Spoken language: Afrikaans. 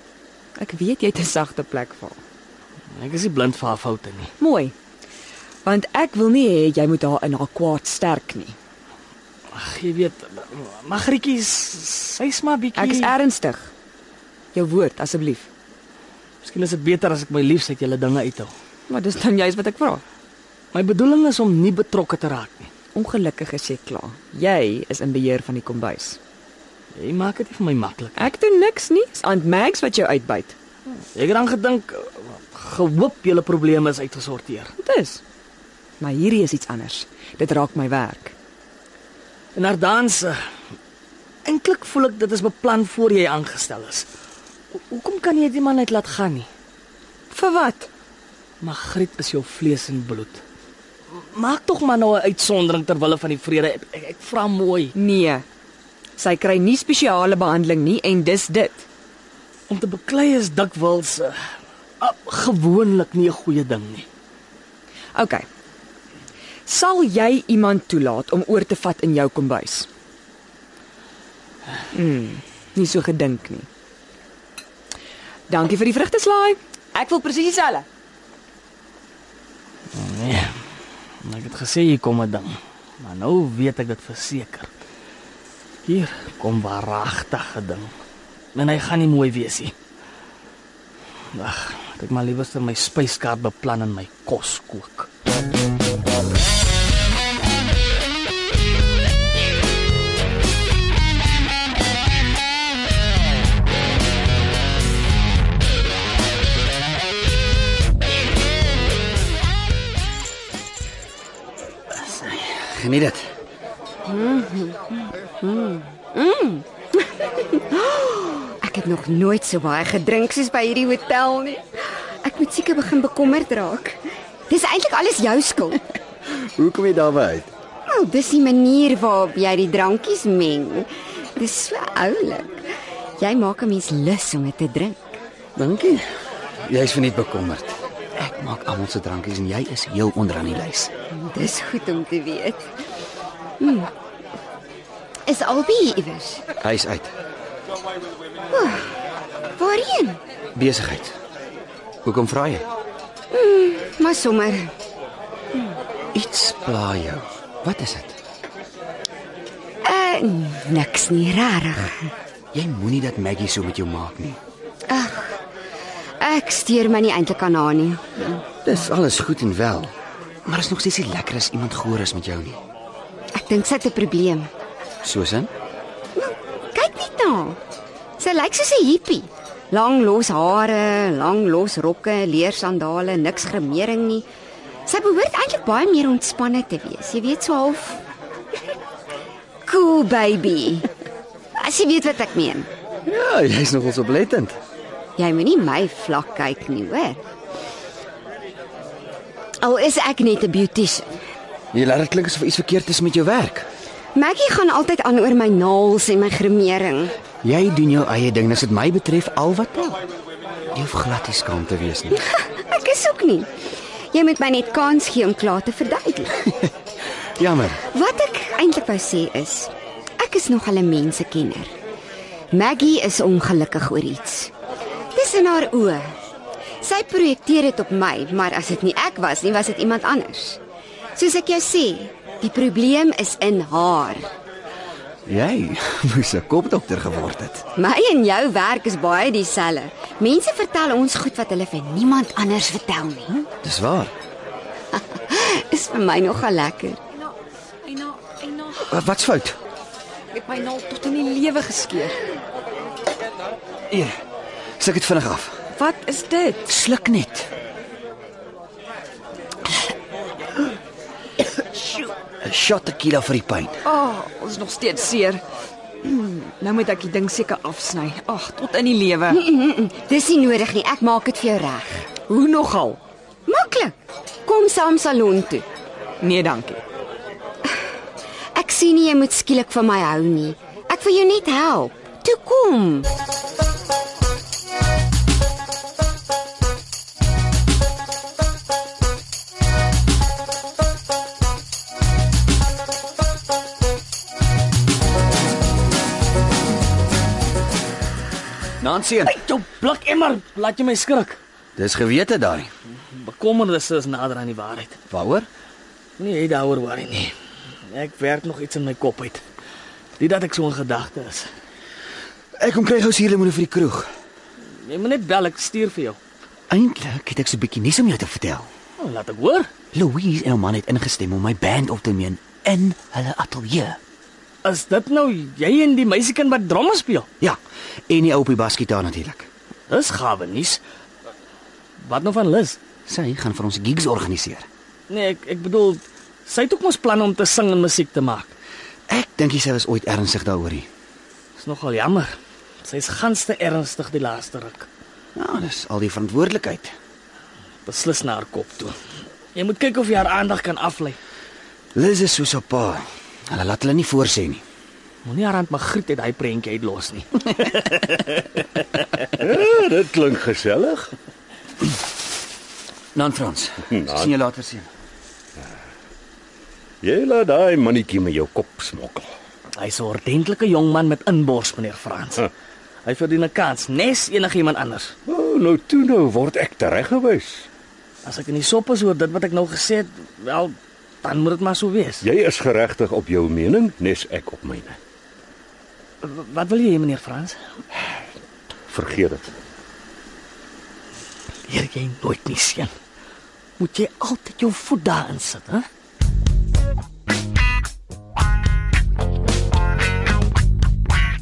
Ek weet jy het 'n sagte plek vir haar. Ek is nie blind vir haar foute nie. Mooi. Want ek wil nie hê jy moet haar in haar kwaad sterk nie. Ag, jy weet, maar Grietjie s- sy's maar bietjie Ek is ernstig. Jou woord asseblief. Miskien is dit beter as ek my liefs uit julle dinge uithou. Maar dis dan juist wat ek vra. My bedoeling is om nie betrokke te raak nie. Ongelukkig is jy klaar. Jy is in beheer van die kombuis. Jy maak dit nie vir my maklik. Ek doen niks nie. Dis Aunt Mags wat jou uitbuit. Ek het dan gedink uh, gehoop julle probleme is uitgesorteer. Dit is. Maar hierdie is iets anders. Dit raak my werk. En haar dans uh, eintlik voel ek dit is beplan voor jy aangestel is. Ho hoekom kan jy dit man net laat gaan nie? Vir wat? Magriet is jou vlees en bloed. M- Maak tog maar nou 'n uitsondering ter wille van die vrede. Ek, ek, ek vra mooi Nee. Sy kry nie spesiale behandeling nie en dis dit. om te beklei is dikwels uh, uh, gewoonlik nie 'n goeie ding nie. OK. Sal jy iemand toelaat om oor te vat in jou kombuis? Mm, nie so gedink nie. Dankie vir die vrugteslaai. Ek wil presies dieselfde. Nee. En Ek het gesê hier kom 'n ding. Maar nou weet ek dit verseker. Hier kom waaragtige ding. En hy gaan nie mooi wees nie. Ag, Ek het maar liewerster my spyskaart beplan en my kos kook. Geniet dit. Ek het nog nooit so baie gedrink soos by hierdie hotel nie. Ek moet seker begin bekommerd raak. Dis eintlik alles jou skuld. Hoe kom jy daarby uit? Wel, dis die manier waarop jy die drankies meng. Dis so oulik. Jy maak 'n mens lus om dit te drink. Dankie. Jy's verniet bekommerd. Ek maak almal se drankies en jy is heel onderaan die lys. Dis goed om te weet. Hmm. Is Albie iewers? Hy's uit. Waarheen? Besigheid. Hoekom vra jy? Maar sommer. Iets pla jou. Wat is dit? Uh niks nie rarig. Jy moenie dat Maggie so met jou maak nie. Ek steur my nie eintlik aan haar nie. Dis alles goed en wel, maar is nog steeds nie lekker as iemand goor is met jou nie. Ek dink sy het 'n probleem. Susan, Kyk net na haar. Sy lyk soos 'n hippie. Lang los hare, lang los rokke, leersandale, niks grimering nie. Sy behoort eintlik baie meer ontspanne te wees. Jy weet so half cool baby. As jy weet wat ek meen. ja, jy's nogal so blettend. Jy moenie my vlak kyk nie, hoor. Al is ek net 'n beautician. Jy laat dit klink asof iets verkeerd is met jou werk. Maggie gaan altyd aan oor my naels en my grimering. Jy doen jou eie ding, as dit my betref al wat tel. Jy hoef glad nie skaam te wees nie. Ek is ook nie. Jy moet my net kans gee om klaar te verduidelik. Jammer. Wat ek eintlik wou sê is, ek is nog 'n mensekenner. Maggie is ongelukkig oor iets. Dis in haar oë. Sy projekteer dit op my, maar as dit nie ek was nie, was dit iemand anders. Soos ek jou sê, die probleem is in haar. Jy moes 'n kopdokter geword het. My en jou werk is baie dieselfde. Mense vertel ons goed wat hulle vir niemand anders vertel nie. Dis waar. Is vir my nogal lekker. Eina, Eina, Eina, Wa- Wat's fout? ek het my naal tot in die lewe geskeur. Hier. Sluk dit vinnig af. Wat is dit? Sluk net. Sjoe, 'n Shot tequila vir die pyn. O, oh, ons is nog steeds seer. Mm, Nou moet ek die ding seker afsny. Ag, tot in die lewe. Dis nie nodig nie. Ek maak dit vir jou reg. Hoe nogal? Maklik. Kom saam salon toe. Nee, dankie. Ek sien nie jy moet skielik van my hou nie. Ek wil jou net help. Toe kom. Nancy, en- Jou blik emmer, laat jy my skrik. dis gewete daai. Bekommernisse is nader aan die waarheid. Waaroor? Nee, jy daaroor worry nie. Ek werk nog iets in my kop uit. Dit dat ek so 'n gedagte is. Ek kom kry gou suurlemoene vir die kroeg. Jy moet net bel, ek stuur vir jou. Eintlik het ek so 'n bietjie nuus om jou te vertel. Oh, laat ek hoor. Louise en haar man het ingestem om my band op te neem in hulle ateljee. Is dit nou jy en die meisiekind wat dromme speel? Ja, en die ou op die basgitaar natuurlik. Dis gawe nuus. Wat nou van Liz? Sy gaan vir ons gigs organiseer. Nee, ek ek bedoel sy het ook mos planne om te sing en musiek te maak. Ek dink jy sy was ooit ernstig daaroor nie. Dis nogal jammer. Sy's ganste ernstig die laaste ruk. Nou, dis al die verantwoordelikheid. Beslis na haar kop toe. Jy moet kyk of jy haar aandag kan aflei. Liz is soos haar pa. Hulle laat hulle nie voorsê nie. Moenie haar hand Magriet uit daai prentjie uitlos nie. Eh, Dit klink gesellig. Nan Frans. sien jou later sien. Jy laat daai mannetjie met jou kop smokkel. Hy's 'n ordentlike jong man met inbors, meneer Frans. Huh. Hy verdien 'n kans, nes enigiemand anders. O, nou toe nou word ek tereggewys. As ek in die sop is oor dit wat ek nou gesê het, wel dan moet dit maar so wees. Jy is geregtig op jou mening, nes ek op myne. W- Wat wil jy hê, meneer Frans? Vergeet dit. leer jy nooit nie seun. Moet jy altyd jou voet daarin sit, hè?